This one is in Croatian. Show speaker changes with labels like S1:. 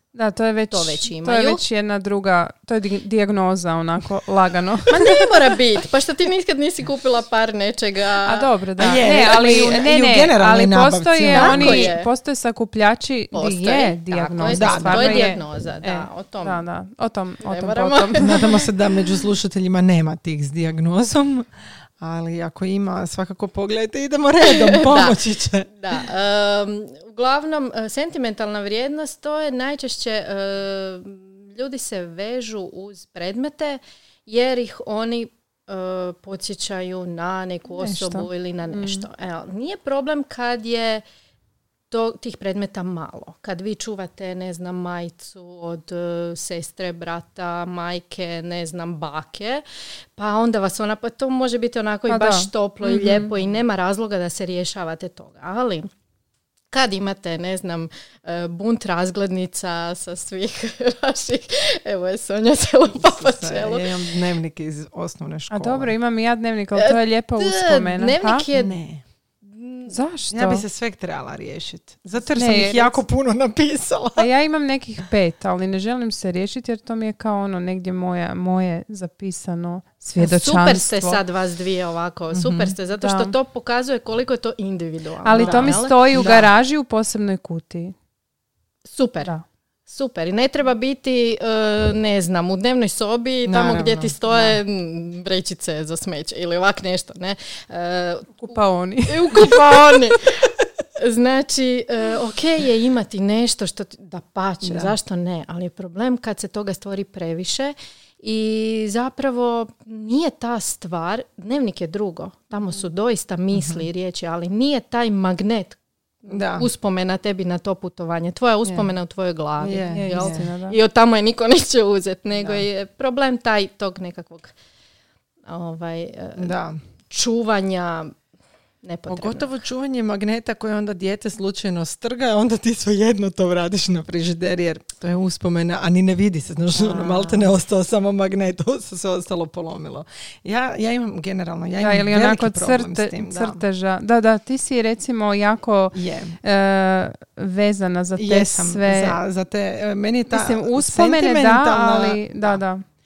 S1: Da, to je već,
S2: To već
S1: to je
S2: imaju.
S1: već jedna druga, to je di- dijagnoza onako lagano.
S2: Ma ne mora biti, pa što ti nikad nisi kupila par nečega.
S1: A dobro, da.
S3: A je,
S1: ne, ali, ne, ne, ali postoje oni,
S2: je.
S1: postoje sakupljači gdje je dijagnoza.
S2: je,
S3: da,
S1: stvarno
S2: to je dijagnoza, da,
S1: E,
S2: o tom.
S1: Da, da, o tom, o tom
S2: moramo.
S1: potom.
S3: Nadamo se da među slušateljima nema tih s dijagnozom, ali ako ima, svakako pogledajte, idemo redom, pomoći će.
S2: Da, em, uglavnom e, sentimentalna vrijednost to je najčešće e, ljudi se vežu uz predmete jer ih oni e, podsjećaju na neku
S1: Nešto.
S2: osobu ili na nešto. Evo, nije problem kad je to, tih predmeta malo. Kad vi čuvate, ne znam, majicu od e, sestre, brata, majke, ne znam, bake, pa onda vas ona, pa to može biti onako
S1: Pa
S2: i baš
S1: da.
S2: toplo i lijepo i nema razloga da se rješavate toga. Ali kad imate, ne znam, e, bunt razglednica sa svih vaših, evo je Sonja celo pa po čelu.
S3: Ja imam dnevnik iz osnovne škole.
S1: A dobro, imam i ja dnevnik, ali to je lijepa uspomena.
S2: Dnevnik
S1: ha?
S2: je
S3: Ne.
S1: Zašto?
S3: Ja bi se sveg trebala riješiti. Zato jer
S1: Ne,
S3: sam
S1: jer
S3: ih jako puno napisala.
S1: A ja imam nekih pet, ali ne želim se riješiti jer to mi je kao ono negdje moja, moje zapisano svjedočanstvo.
S2: Super ste sad vas dvije ovako, super ste, zato što
S1: Da.
S2: to pokazuje koliko je to individualno.
S1: Ali to mi stoji u
S3: Da.
S1: garaži u posebnoj kutiji.
S2: Super.
S1: Da.
S2: Super. I ne treba biti, e, ne znam, u dnevnoj sobi, tamo
S3: Naravno,
S2: gdje ti stoje m, vrećice za smeće ili ovak nešto, ne. E,
S1: Kupaoni.
S2: u kupaoni. Znači, e, ok je imati nešto što ti, da pače,
S3: Da.
S2: zašto ne, ali je problem kad se toga stvori previše i zapravo nije ta stvar, dnevnik je drugo, tamo su doista misli i riječi, ali nije taj magnet
S3: Da.
S2: uspomena tebi na to putovanje, tvoja uspomena u tvojoj glavi.
S3: Je,
S1: Je,
S2: jel?
S1: istina, da.
S2: I od tamo je niko neće uzeti, nego
S3: Da.
S2: je problem taj tog nekakvog ovaj, e,
S3: Da.
S2: čuvanja nepotrebno.
S3: Pogotovo čuvanje magneta koje onda dijete slučajno strga, onda ti svejedno to vratiš na frižider jer to je uspomena, a ni ne vidi se. Znači, ono, malte ne ostao samo magnet, ovo se ostalo polomilo. Ja, ja imam generalno, ja imam
S1: Da, ili onako crte,
S3: s tim. Da.
S1: crteža. Da, da, ti si recimo jako
S3: Je.
S1: e, vezana za te
S3: Jesam
S1: sve.
S3: za, za te, e, meni je ta
S1: Mislim, uspomene da, ali da, da.